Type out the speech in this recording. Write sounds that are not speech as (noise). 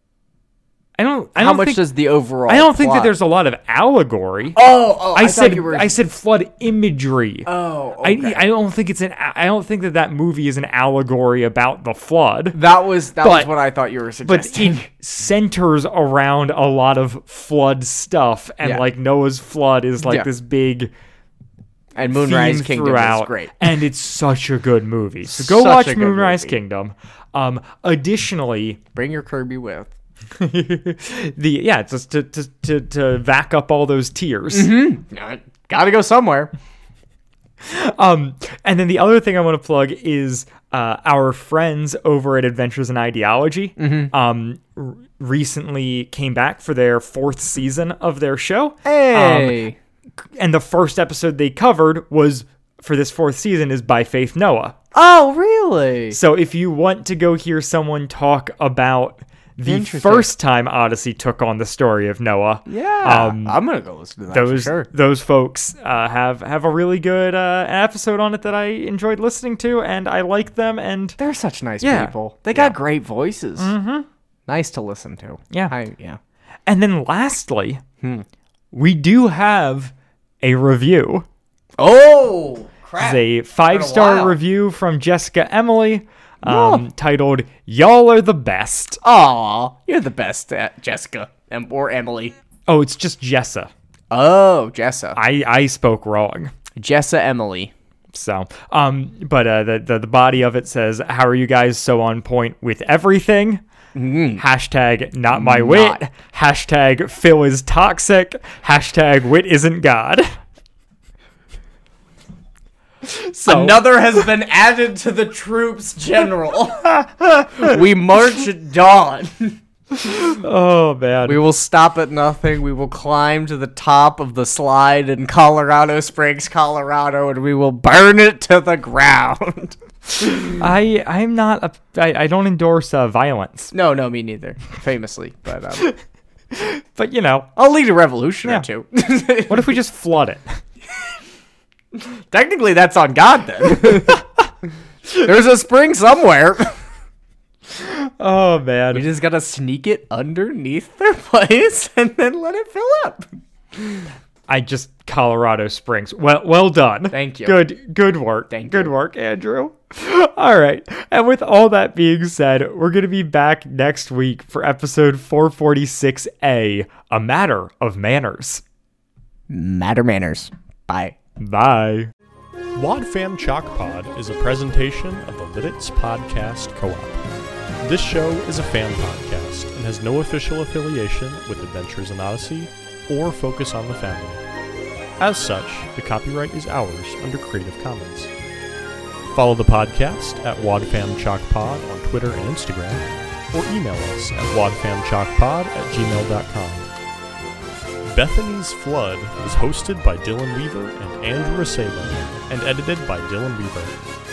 I don't. I how don't much think, does the overall? I don't think that plot- there's a lot of allegory. Oh, oh. I, I, thought said you were. I said flood imagery. oh, okay. I I don't think it's an. I don't think that that movie is an allegory about the flood. that was that was but- what I thought you were but suggesting. it centers around a lot of flood stuff and Yeah. like noah's flood is like Yeah. this big and theme Moonrise Kingdom throughout is great. and it's such a good movie so go Such a watch good moonrise movie. kingdom um additionally (laughs) Bring your Kirby with. the yeah just to to to, to back up all those tears Uh, Gotta go somewhere. Um, and then the other thing I want to plug is uh, our friends over at Adventures in Ideology Mm-hmm. um, r- recently came back for their fourth season of their show. Hey. Um, and the first episode they covered was for this fourth season is by Faith Noah. oh really? So if you want to go hear someone talk about the Interesting. first time Odyssey took on the story of Noah, Yeah. um, I'm gonna go listen to that. for those sure. those folks uh, have have a really good uh, episode on it that I enjoyed listening to, and I like them. And They're such nice Yeah. people. They got great voices. Mm-hmm. Nice to listen to. Yeah. I, yeah. and then lastly, Hmm. we do have a review. Oh crap! It's a five star while. review from Jessica Emily, um, titled "Y'all Are the Best." Aw, you're the best, uh, Jessica em- or Emily. Oh, it's just Jessa. Oh, Jessa, I I spoke wrong. Jessa Emily. So, um, but uh, the, the the body of it says, "How are you guys so on point with everything?" Hashtag not my wit. Mm-hmm. Not. Hashtag Phil is toxic. Hashtag wit isn't God. (laughs) so Another has been (laughs) added to the troops, General. we march at dawn. Oh man. We will stop at nothing. We will climb to the top of the slide in Colorado Springs, Colorado, and we will burn it to the ground. (laughs) I I'm not a, I, I don't endorse uh, violence, no, no, me neither. Famously, but (laughs) um, but you know, I'll lead a revolution Yeah. or (laughs) two. what if we just flood it? (laughs) Technically, that's on God then. (laughs) There's a spring (laughs) somewhere. Oh man. We just gotta sneak it underneath their (laughs) place and then let it fill up. I just Colorado Springs. Well, well done. Thank you. Good, good work. Thank good you. work, Andrew. (laughs) All right. And with all that being said, we're going to be back next week for episode 446A, A Matter of Manners. Matter manners. Bye. Bye. Wadfam Chalk Pod is a presentation of the Lidditz Podcast Co-op. This show is a fan podcast and has no official affiliation with Adventures in Odyssey or Focus on the Family. As such, the copyright is ours under Creative Commons. Follow the podcast at Wadfam Chalk Pod on Twitter and Instagram, or email us at wadfamchalkpod at gmail.com. Bethany's Flood was hosted by Dylan Weaver and Andrew Rasalo and edited by Dylan Weaver.